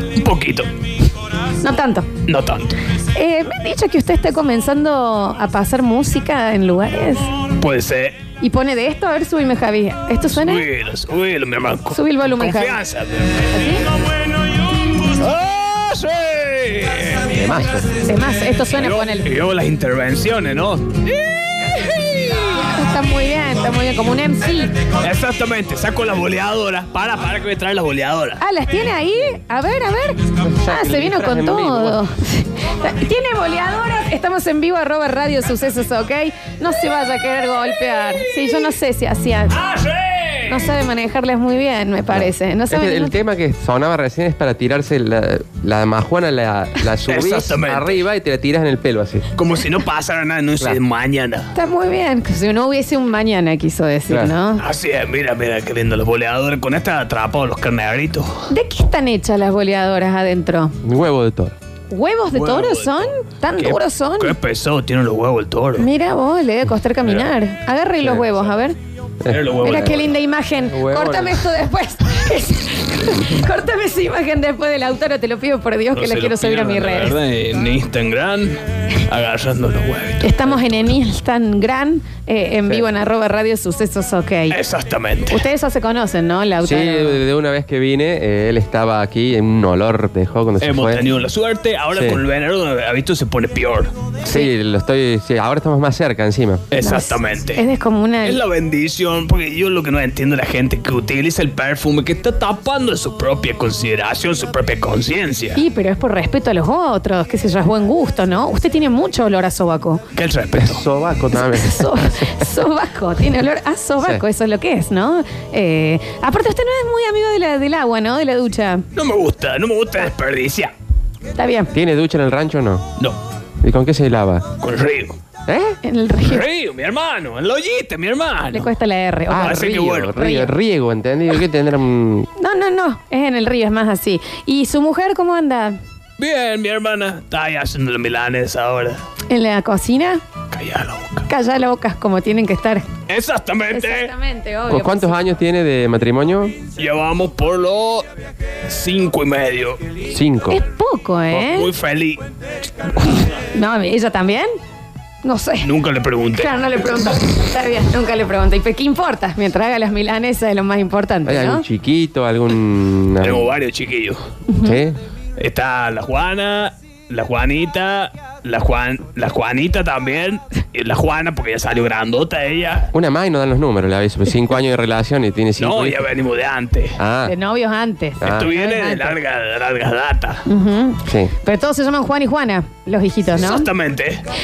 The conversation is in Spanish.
Un poquito, No tanto. no tanto. Eh, me han dicho que usted está comenzando a pasar música en lugares. Puede ser. Y pone de esto, a ver, subime, Javi. ¿Esto suena? Subilo, subilo, mi hermano. Subí el volumen, Javi. Confianza. ¿Así? ¡Ah, sí! De mayo. Es más, esto suena, Yo- ponele. yo las intervenciones, ¿no? Esto está muy bien, está muy bien, como un MC. Exactamente, saco las boleadoras. Para, para que me traen las boleadoras. Ah, ¿las tiene ahí? A ver, a ver. Ah, se vino con todo. Tiene boleadoras. Estamos en vivo, arroba Radio Sucesos, ¿ok? No se vaya a querer golpear. Sí, yo no sé si hacía... ¡Ah, sí! No sabe manejarlas muy bien, me parece. No Es que sabe... Este, el tema que sonaba recién es para tirarse la, la majuana, la, la subís Exactamente. arriba y te la tiras en el pelo así. Como si no pasara nada, no sé, Claro. mañana. Está muy bien, que si no hubiese un mañana, quiso decir, Claro. ¿no? Así es, mira, mira, qué lindo los boleadores. Con esta atrapado los carneritos. ¿De qué están hechas las boleadoras adentro? Huevo de toro. ¿Huevos de Huevos toro de son? ¿Tan ¿Qué- duros son? Qué pesado tienen los huevos el toro. Mira vos, le debe costar caminar. Agarre los Sí, huevos, sí. a ver. Mira los huevos. Mira qué linda imagen. Huevos. Córtame esto después. Córtame esa imagen después del autor, te lo pido por Dios No que se la lo quiero subir a Ah. pierdan, mis la redes. verdad, En Instagram, agarrando los huevitos. Estamos en Enil tan gran, eh, en Sí. vivo en arroba radio sucesos, ok. Eh. Exactamente. Ustedes ya se conocen, ¿no, Sí, Lautaro? de de una vez que vine, eh, él estaba aquí en un olor dejó cuando se Hemos fue. tenido la suerte, ahora Sí. con el venero ha visto se pone peor. Sí, lo estoy. sí, ahora estamos más cerca encima. Exactamente. Es descomunal. Es la bendición, porque yo lo que no entiendo es la gente que utiliza el perfume, que está tapando su propia consideración, su propia conciencia. Sí, pero es por respeto a los otros, qué sé yo, es buen gusto, ¿no? Usted tiene mucho olor a sobaco. Que el respeto. Sobaco también. So- sobaco, tiene olor a sobaco, Sí. eso es lo que es, ¿no? Eh, aparte, usted no es muy amigo de la- del agua, ¿no? De la ducha. No me gusta, no me gusta desperdiciar. Está bien. ¿Tiene ducha en el rancho o no? No, ¿Y con qué se lava? con río. ¿Eh? En el río Río, mi hermano, el hoyito, mi le hermano. cuesta la R. ok. Ah, Así que río, bueno, río, riego, ¿entendido? ¿Qué tendrá un No, no, no, es en el río, es más así. ¿Y su mujer cómo anda? Bien, mi hermana, está ahí haciendo los milanes ahora. ¿En la cocina? Calla la boca. Calla la boca, como tienen que estar. Exactamente. Exactamente, ¿Cu- obvio. pues ¿Cuántos años tiene de matrimonio? Llevamos por los cinco y medio. Cinco. Es poco, ¿eh? Muy feliz. No, ¿ella también? No sé. Nunca le pregunté. Claro, no le pregunto. Está bien, nunca le pregunto. ¿Y pe- qué importa? Mientras haga las milanesas es lo más ¿Hay importante, ¿no? algún chiquito, algún... Tenemos varios chiquillos. ¿Sí? Está la Juana, la Juanita, la Juan, la Juanita también, y la Juana porque ya salió grandota ella. Una más y no dan los números, le aviso. pues, Cinco años de relación y tiene cinco No, ya hijos. venimos de antes. Ah, De novios antes. Ah. Esto viene de antes. larga, de larga data. Ujú. sí. Pero todos se llaman Juan y Juana, los hijitos, ¿no? Exactamente.